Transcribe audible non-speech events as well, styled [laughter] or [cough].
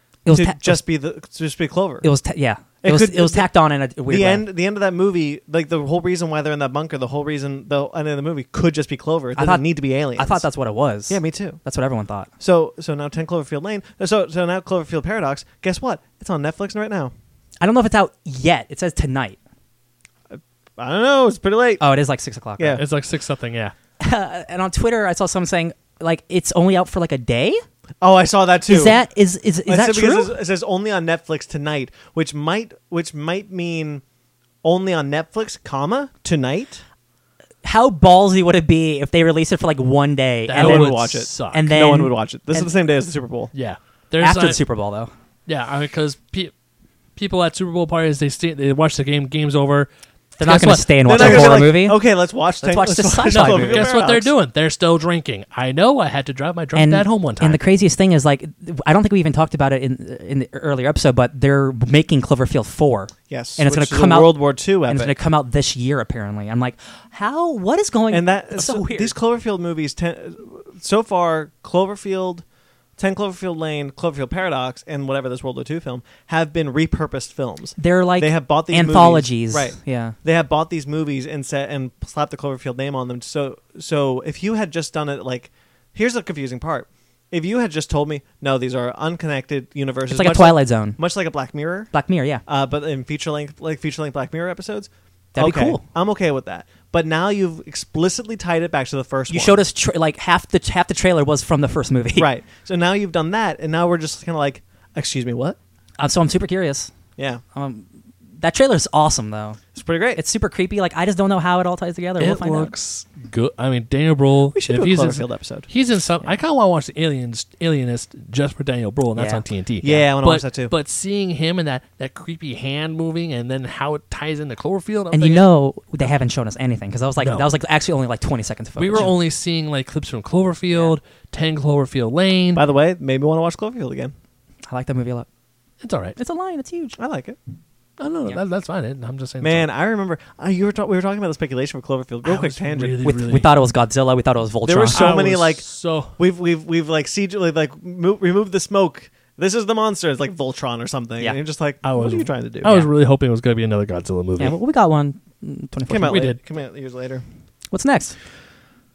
It was to ta- it just be the to just be Clover. it was ta- yeah, it, It was could- it was tacked on in a weird the way. end, the end of that movie, like the whole reason why they're in that bunker, the whole reason the end of the movie could just be Clover. It I doesn't thought- need to be aliens. I thought that's what it was. yeah, me too. That's what everyone thought. So so now Ten Cloverfield Lane. So so now Cloverfield Paradox. Guess what? It's on Netflix right now. I don't know if it's out yet. It says tonight. I don't know. It's pretty late. Oh, it is like six o'clock. Yeah. It's like six something. Yeah. right? And on Twitter, I saw someone saying like it's only out for like a day. oh, I saw that too. Is that is is, is I that said because true? It says, it says only on Netflix tonight, which might which might mean only on Netflix, comma tonight. how ballsy would it be if they released it for like one day That and no one then would would watch it. suck. and then no one would watch it. This and- is the same day as the Super Bowl. Yeah. There's after not- the Super Bowl though. Yeah, I mean, because pe- people at Super Bowl parties they stay, they watch the game. Game's over. They're not Guess going what? to stay and They're watch not a gonna be horror like, movie. Okay, let's watch. Let's Tank- watch this watch sci-fi Tangled movie. Guess what they're Paradox. doing? They're still drinking. I know. I had to drive my drunk dad home one time. And the craziest thing is, like, I don't think we even talked about it in in the earlier episode, but they're making Cloverfield four. Yes, and it's which gonna is a come out- World War II epic. and it's going to come out this year. Apparently, I'm like, how? What is going? and that That's so so weird. these Cloverfield movies, ten, so far, Cloverfield, Ten Cloverfield Lane, Cloverfield Paradox, and whatever this World War II film have been repurposed films. they're like they have bought these movies- anthologies, right? Yeah, They have bought these movies and set and slapped the Cloverfield name on them. So so if you had just done it like, here's the confusing part. If you had just told me, no, these are unconnected universes, it's like a much Twilight Zone, much like a Black Mirror, Black Mirror. Yeah, uh, but in feature length, like feature length Black Mirror episodes, That'd be okay, cool. I'm okay with that. But now you've explicitly tied it back to the first. you one. showed us tra- like half the half the trailer was from the first movie. [laughs] right. So now you've done that, and now we're just kind of like, excuse me, what? Um, so I'm super curious. Yeah, Uh, Um, that trailer's awesome though. it's pretty great. It's super creepy. Like I just don't know how it all ties together. we'll it find out. looks good. I mean, Daniel Brühl. we should if do a he's Cloverfield in, episode. He's in some. I kind of want to watch the Aliens, Alienist, just for Daniel Brühl, and that's Yeah. on TNT. Yeah, I wanna But- watch that too. But seeing him and that that creepy hand moving, and then how it ties into Cloverfield, I'm And you thinking- know they haven't shown us anything because I was like No. that was like actually only like 20 seconds. Of we were footage. only seeing like clips from Cloverfield, Ten Cloverfield Lane. By the way, made me want to watch Cloverfield again. I like that movie a lot. It's all right. It's a lion. It's huge. I like it. No, no, no, Yeah. that, that's fine. It- I'm just saying. it's Man, I remember uh, you were ta- we were talking about the speculation for Cloverfield. Real I quick was tangent. really- With, We thought it was Godzilla. We thought it was Voltron. There were so I many was like so we've we've we've like CG like, like mo- remove the smoke. This is the monster. It's like Voltron or something. Yeah. And you're just like, I was- what are you trying to do? I was Yeah. really hoping it was going to be another Godzilla movie. yeah, well, we got one. mm, 2014. came out. We later- did. Came out years later. What's next?